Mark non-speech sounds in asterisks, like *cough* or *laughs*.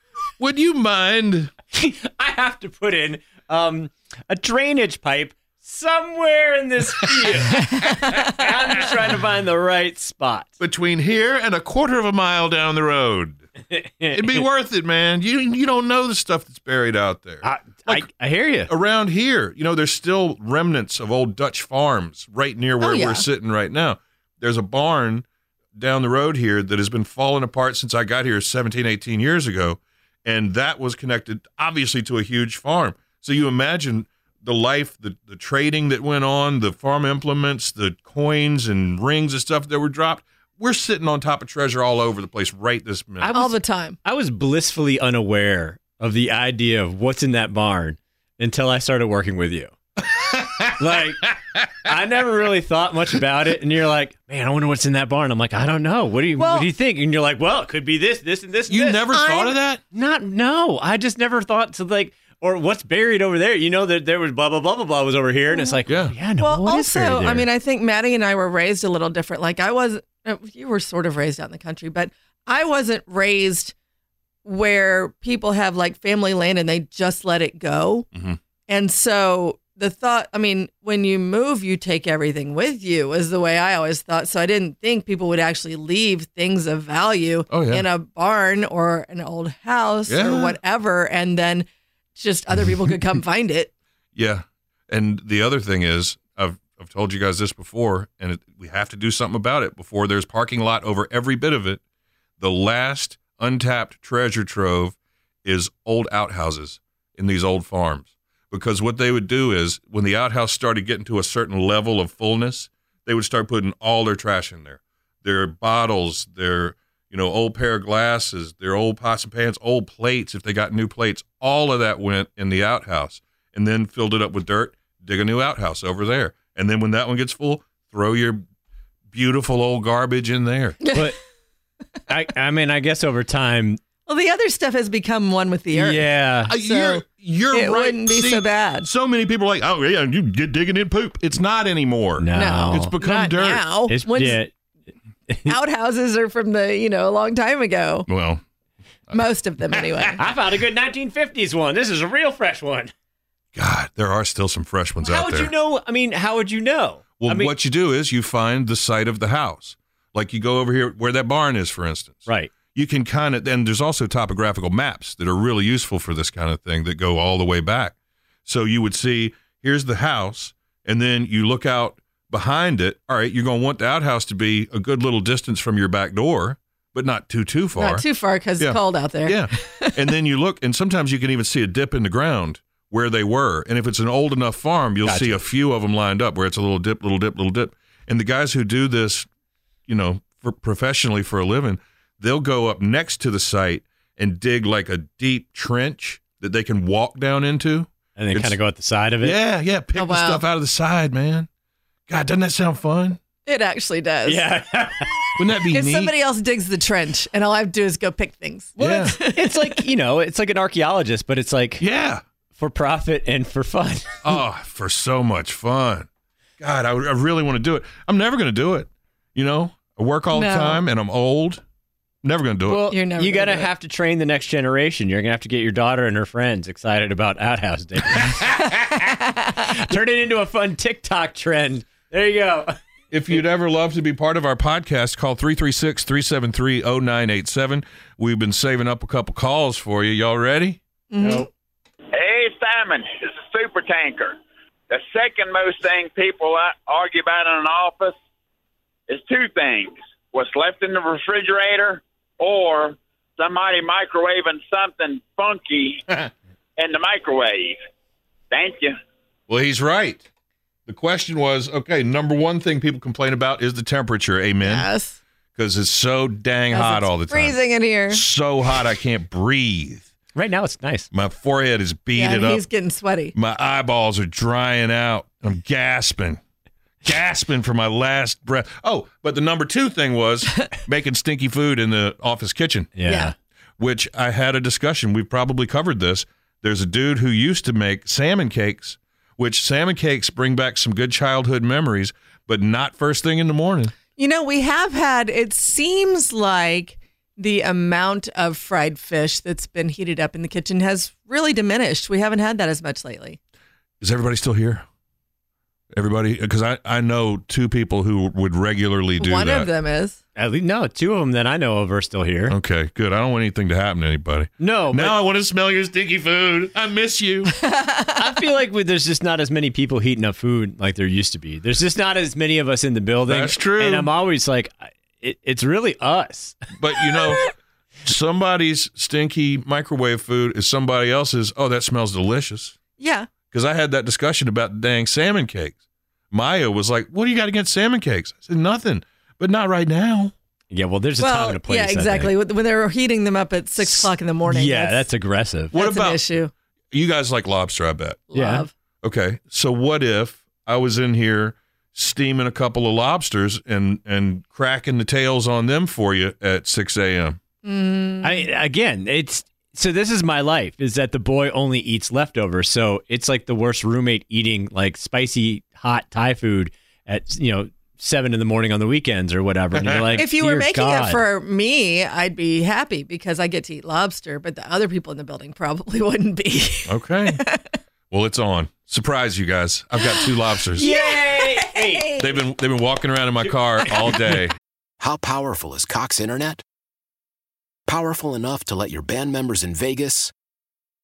Would you mind? *laughs* I have to put in um, a drainage pipe somewhere in this *laughs* field. I'm just trying to find the right spot. Between here and a quarter of a mile down the road, it'd be worth it, man. You you don't know the stuff that's buried out there. I, I, Like- I hear you. Around here, you know, there's still remnants of old Dutch farms right near where Oh, yeah. we're sitting right now. There's a barn down the road here that has been falling apart since I got here 17, 18 years ago. And that was connected, obviously, to a huge farm. So you imagine the life, the, the trading that went on, the farm implements, the coins and rings and stuff that were dropped. We're sitting on top of treasure all over the place right this minute. I All was- the time. I was blissfully unaware of the idea of what's in that barn until I started working with *laughs* you. like, I never really thought much about it. And you're like, man, I wonder what's in that barn. I'm like, I don't know. What do you, Well- what do you think? And you're like, well, it could be this, this, and this. and you this." never thought of that? Not, no. I just never thought to like, or what's buried over there? You know that there was blah blah blah blah blah was over here, and it's like, Yeah. yeah, no, well, what is also, buried there? I mean, I think Maddie and I were raised a little different. Like I was, uh, you were sort of raised out in the country, but I wasn't raised where people have like family land and they just let it go. Mm-hmm. Mhm. And so the thought, I mean, when you move, you take everything with you is the way I always thought. So I didn't think people would actually leave things of value Oh, yeah. in a barn or an old house Yeah. or whatever, and then just other people could *laughs* come find it. Yeah. And the other thing is, I've I've told you guys this before, and it, we have to do something about it before there's parking lot over every bit of it. The last untapped treasure trove is old outhouses in these old farms. Because what they would do is when the outhouse started getting to a certain level of fullness, they would start putting all their trash in there. Their bottles, their you know, old pair of glasses, their old pots and pans, old plates, if they got new plates, all of that went in the outhouse and then filled it up with dirt, dig a new outhouse over there. And then when that one gets full, throw your beautiful old garbage in there. *laughs* but I, I mean, I guess over time, Well, the other stuff has become one with the earth. yeah, Uh, you're you're it right. wouldn't be See, so bad. So many people are like, oh yeah, you get digging in poop. It's not anymore. no, No. It's become Not dirt. now. It's When's- yeah. outhouses are from the, you know, a long time ago. Well, Uh, Most of them, *laughs* anyway. I found a good 1950s one. This is a real fresh one. God, there are still some fresh ones How out would there. you know? I mean, how would you know? Well, I mean, what you do is you find the site of the house. Like you go over here where that barn is, for instance. Right. You can kind of, and there's also topographical maps that are really useful for this kind of thing that go all the way back. So you would see here's the house, and then you look out behind it. All right, you're going to want the outhouse to be a good little distance from your back door, but not too too far. Not too far because Yeah. it's cold *laughs* out there. Yeah. and then you look, and sometimes you can even see a dip in the ground where they were. And if it's an old enough farm, you'll see a few of them lined up where it's a little dip, little dip, little dip. And the guys who do this, you know, for professionally for a living, they'll go up next to the site and dig like a deep trench that they can walk down into. and then it's- kind of go at the side of it. Yeah, yeah. Pick Oh, the wow. stuff out of the side, man. God, doesn't that sound fun? It actually does. Yeah. *laughs* Wouldn't that be If neat? somebody else digs the trench and all I have to do is go pick things. yeah. it's like, you know, it's like an archaeologist, but it's like yeah. for profit and for fun. oh, for so much fun. God, I, I really want to do it. I'm never going to do it. You know, I work all the No. time and I'm old. Never going to do it. Well, You're never you gonna got to do it. have to train the next generation. You're going to have to get your daughter and her friends excited about *laughs* outhouse days. Turn it into a fun TikTok trend. There you go. If you'd ever love to be part of our podcast, call 336 373 0987. We've been saving up a couple calls for you. Y'all ready? Hey, Simon, it's a super tanker. The second most thing people uh, argue about in an office is two things what's left in the refrigerator or somebody microwaving something funky in the microwave. Thank you. Well, he's right. The question was okay, number one thing people complain about is the temperature. Amen. *laughs* Yes. Because it's so dang 'Cause hot it's all the time. Freezing in here. So hot, I can't breathe. Right now, it's nice. My forehead is yeah, beaded and up. he's getting sweaty. My eyeballs are drying out. I'm gasping, gasping for my last breath. Oh, but the number two *laughs* thing was making stinky food in the office kitchen, Yeah. Yeah. which I had a discussion. We've probably covered this. There's a dude who used to make salmon cakes, which salmon cakes bring back some good childhood memories, but not first thing in the morning. You know, we have had, it seems like the amount of fried fish that's been heated up in the kitchen has really diminished. We haven't had that as much lately. Is everybody still here? Everybody, because I, I know two people who would regularly do One that. of them is. At least, no, two of them that I know of are still here. Okay, good. I don't want anything to happen to anybody. No, Oh. Now I want to smell your stinky food. I miss you. but I feel like we- there's just not as many people heating up food like there used to be. There's just not as many of us in the building. That's true. And I'm always like, I- it, it's really us. *laughs* but you know, somebody's stinky microwave food is somebody else's. Oh, that smells delicious. Yeah. Because I had that discussion about dang salmon cakes. Maya was like, "What do you got against salmon cakes?" I said, "Nothing, but not right now." Yeah, well, there's a time and a place. I yeah, think. exactly. When when they're heating them up at six o'clock in the morning. Yeah, that's aggressive. What that's about- an issue. You guys like lobster, I bet. Yeah. Love. Okay, so what if I was in here steaming a couple of lobsters and and cracking the tails on them for you at six a.m. Mm. I again, it's so this is my life is that the boy only eats leftovers. So it's like the worst roommate eating like spicy hot Thai food at you know seven in the morning on the weekends or whatever. And you're *laughs* like, If you were "Dear making God." it for me, I'd be happy because I get to eat lobster, but the other people in the building probably *laughs* wouldn't be. Okay. well, it's on. Surprise, you guys! I've got two *laughs* lobsters. yay, Hey, They've been they've been walking around in my car all day. How powerful is Cox Internet? Powerful enough to let your band members in Vegas,